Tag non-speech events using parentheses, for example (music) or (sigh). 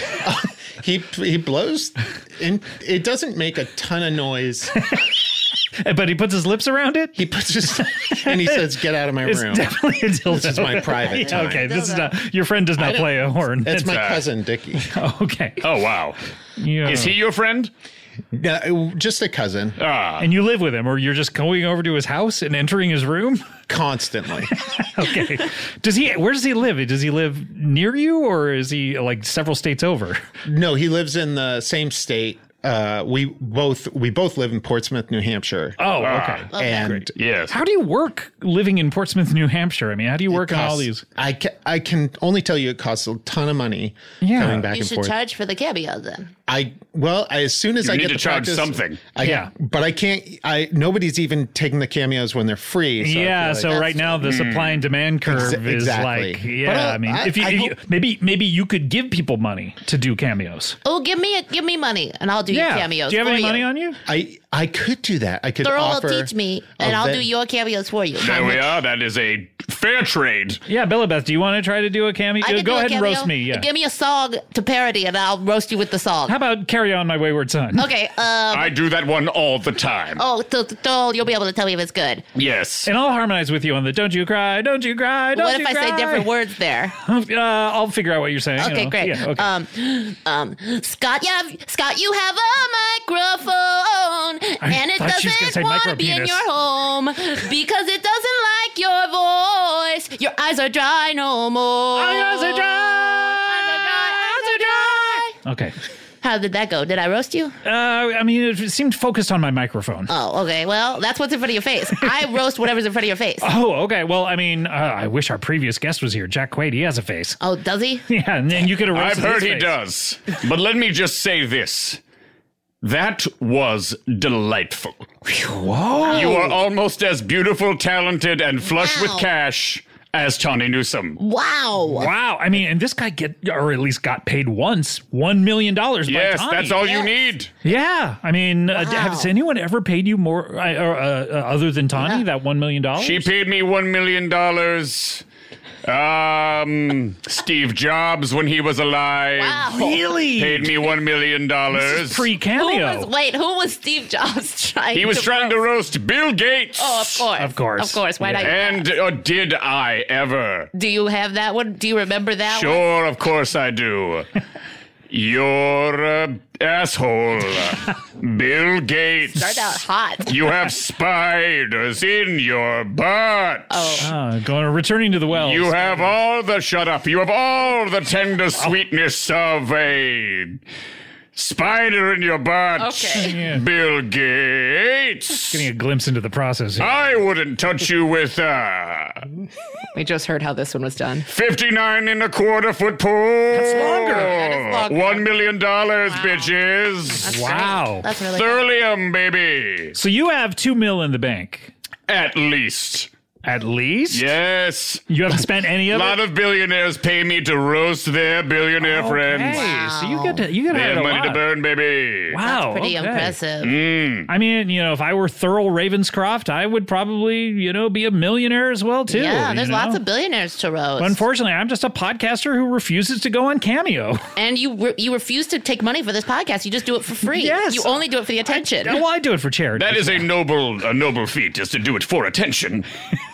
He he blows, and it doesn't make a ton of noise. but he puts his lips around it. He puts his and he says, "Get out of my It's room." definitely a dildo. This is my (laughs) private time. okay, this is not your friend does not play a horn. That's my uh, cousin Dickie. (laughs) okay. Oh wow, Yeah. is he your friend? No, just a cousin, Ah, And you live with him, or you're just going over to his house and entering his room? (laughs) constantly. okay. Does he? Where does he live? Does he live near you, or is he like several states over? (laughs) No, he lives in the same state. Uh, we both we both live in Portsmouth, New Hampshire. Oh, Ah. okay. and yes. How do you work living in Portsmouth, New Hampshire? I mean, how do you work on all costs- these? I can, I can only tell you it costs a ton of money Yeah. coming back You and should forth. charge for the cameo then. I well, I, as soon as You I need to get the charge practice, something. I, Yeah. but I can't. I nobody's even taking the cameos when they're free. So I yeah, feel like- so right now the supply and demand curve Exa- is Hmm. exactly. like, But, yeah. uh, I mean, I- if, you, I if you hope- maybe maybe you could give people money to do cameos. Oh, give me give me money, and I'll do your cameos. Do you have for any money on you? I I could do that. I could Thurl will offer. teach me, and a I'll vet- do your cameos for you. There we are. Oh, That is a fair trade. Yeah, Bella Beth, do you want to try to do a cameo? I can Go do a ahead and cameo. roast me. Yeah. Give me a song to parody, and I'll roast you with the song. How about carry on, my wayward son? okay. Um. I do that one all the time. Oh, Th- Th- Thurl, you'll be able to tell me if it's good. Yes. And I'll harmonize with you on the "Don't you cry, don't you cry, don't what you if I cry." say different words (laughs) there? words? Uh, I'll figure out what you're saying. you Okay, know. great. Yeah, okay. Um, um, Scott, you have, Scott, you have a microphone, and it thought she was gonna say doesn't want to be in micropenis. your home because it doesn't like your voice. Your eyes are dry no more. Eyes are dry. Eyes are dry, eyes are dry. Okay. How did that go? Did I roast you? Uh, I mean, it seemed focused on my microphone. Oh, okay. Well, that's what's in front of your face. I roast whatever's in front of (laughs) your face. Oh, okay. Well, I mean, uh, I wish our previous guest was here. Jack Quaid, he has a face. Oh, does he? (laughs) Yeah, and then you could have roasted I've his heard he face. does. But let me just say this. That was delightful. Whoa. You are almost as beautiful, talented, and flush with Wow. cash as Tawny Newsom. Wow. Wow. I mean, and this guy get or at least got paid once $1 million dollars by Yes, Tommy. that's all you Yes. need. Yeah. I mean, uh, has anyone ever paid you more uh, or, uh, uh, other than Tawny, that $1 million? dollars? She paid me one million dollars. Um, Steve Jobs when he was alive Wow. really? paid me one million dollars. Pre Who cameo. was, wait, who was Steve Jobs (laughs) trying He was to trying to roast Bill Gates. Oh, of course. Of course. Of course. Why not? And uh, did I ever? Do you have that one? Do you remember that one? Sure, of course I do. You're a asshole, Bill Gates. Start out (laughs) hot. You have spiders in your butt. Oh, Uh, going returning to the well. You have all the shut up. You have all the Oh. tender sweetness of a spider in your butt. (laughs) Okay. Bill Gates. getting a glimpse into the process. Here. I wouldn't touch you with uh, We just heard how this one was done. 59 and a quarter foot pole. That's longer. That is longer. One million dollars, bitches. wow. That's really good. Thurlium, baby. So you have two mil in the bank. At least. At least? Yes. You (laughs) haven't spent any A of lot it? of billionaires pay me to roast their billionaire friends. Hey, so you get to, you get They out have a money lot. to burn, baby. Wow. Pretty okay. impressive. I mean, you know, if I were Thurl Ravenscroft, I would probably, you know, be a millionaire as well, too. yeah, you there's know? lots of billionaires to roast. But Unfortunately, I'm just a podcaster who refuses to go on Cameo. (laughs) and you re- you refuse to take money for this podcast. You just do it for free. Yes. You only do it for the attention. well, I do it for charity. That is a noble, a noble feat, is to do it for attention.